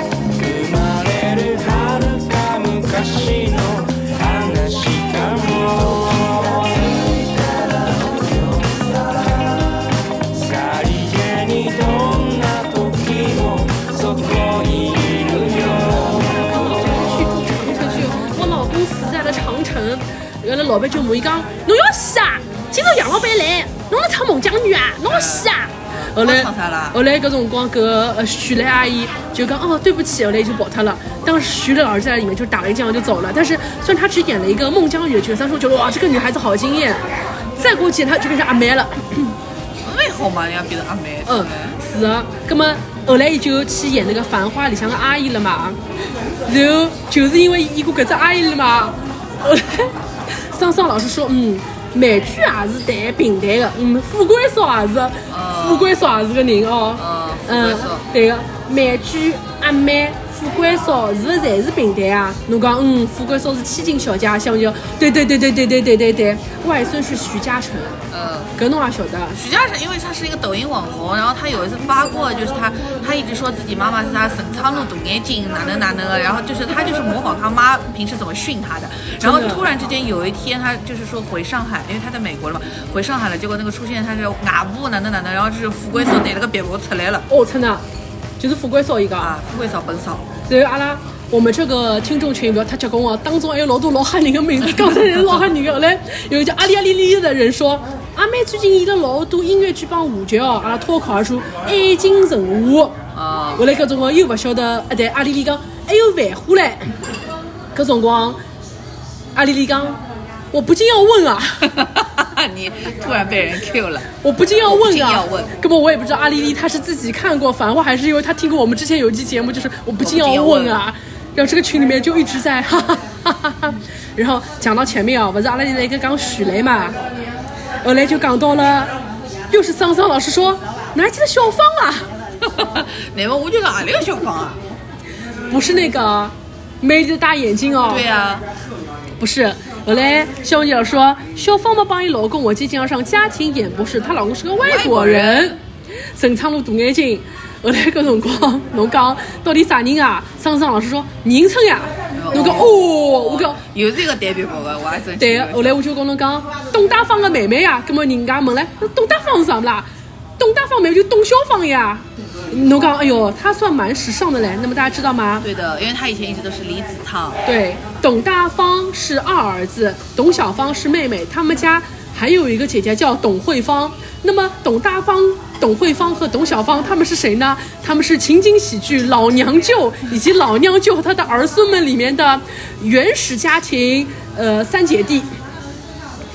生まれる遥か昔の話かもさりげにどんな時もそこにいるよ去住长城去，我老公死在了长城。原来老板就问伊讲，侬要死啊？今朝杨老板来，侬辣唱孟姜女啊？侬要死啊？后来我唱啥啦后来搿辰光，搿个呃徐来阿姨就讲哦，对不起，后来就跑脱了。当时徐来老师在里面就打了一酱就走了。但是虽然她只演了一个孟姜女的角色，但是我觉得哇，这个女孩子好惊艳。再过几年，她就变成阿妹了。蛮好嘛，人家变成阿妹，嗯，是的。那么后来伊就去演那个《繁花》里向的阿姨了嘛，然后就是因为演过搿只阿姨了嘛， 后来桑桑老师说，嗯，美剧也是谈平台的，嗯，富贵嫂也是，富贵嫂也是个人哦，嗯嗯哦富贵嫂，对个，美剧阿妹。富贵嫂是不是侪是平台啊？侬讲，嗯，富贵嫂是千金小姐，想不想？对对对对对对对对对，外孙是徐嘉诚，嗯。搿侬也晓得。啊徐嘉诚，因为他是一个抖音网红，然后他有一次发过，就是他他一直说自己妈妈是他沈昌路独眼睛，哪能哪能，然后就是他就是模仿他妈平时怎么训他的，然后突然之间有一天他就是说回上海，因为他在美国了嘛，回上海了，结果那个出现他是外婆哪能哪能，然后就是富贵嫂拿了个别膜出来了哦，真的，就是富贵嫂伊个。啊，富贵嫂本嫂， 然后阿拉我们这个听众群不要太结棍哦，当中还有老多老吓人的名字，刚才是老吓人的。后来有一个叫阿里阿里里的人说，阿妹最近演了老多音乐剧帮话剧哦，阿拉脱口而出《爱情神话》。啊后来搿辰光又勿晓得，啊对，阿里里讲，还有繁花嘞。搿辰光，阿里里讲，我不禁要问啊。你突然被人 Q 了，我不禁要我不问禁啊，要问根本我也不知道阿丽丽她是自己看过《繁花》，还是因为她听过我们之前有一期节目，就是我不禁要我不禁问要啊。然后这个群里面就一直在哈 哈哈哈哈。然后讲到前面啊，不是阿拉现在一个讲徐雷嘛，后来就讲到了，又是桑桑老师说，哪还记得小芳啊？ 那么我就是阿里个小芳啊，不是那个妹子大眼睛哦，对啊呀、不是。后来肖姐说，肖芳嘛帮伊老公，我记得要上家庭演播室，她老公是个外国外国人人，沈昌路大眼睛。后来搿辰光，侬讲到底啥人啊？桑桑老师说宁春呀，侬讲哦，我讲又是一个代表膜的，我还真对是个。后来我就跟侬讲，董大方个妹妹呀，葛么人家问了，那董大方是啥么啦？董大方妹妹就董小芳呀。侬讲，哎哟，她算蛮时尚的嘞。那么大家知道吗？对的，因为他以前一直都是离子烫。对，董大方是二儿子，董小芳是妹妹，他们家还有一个姐姐叫董慧芳。那么董大方、董慧芳和董小芳他们是谁呢？他们是情景喜剧《老娘舅》以及《老娘舅和他的儿孙们》里面的原始家庭，呃，三姐弟。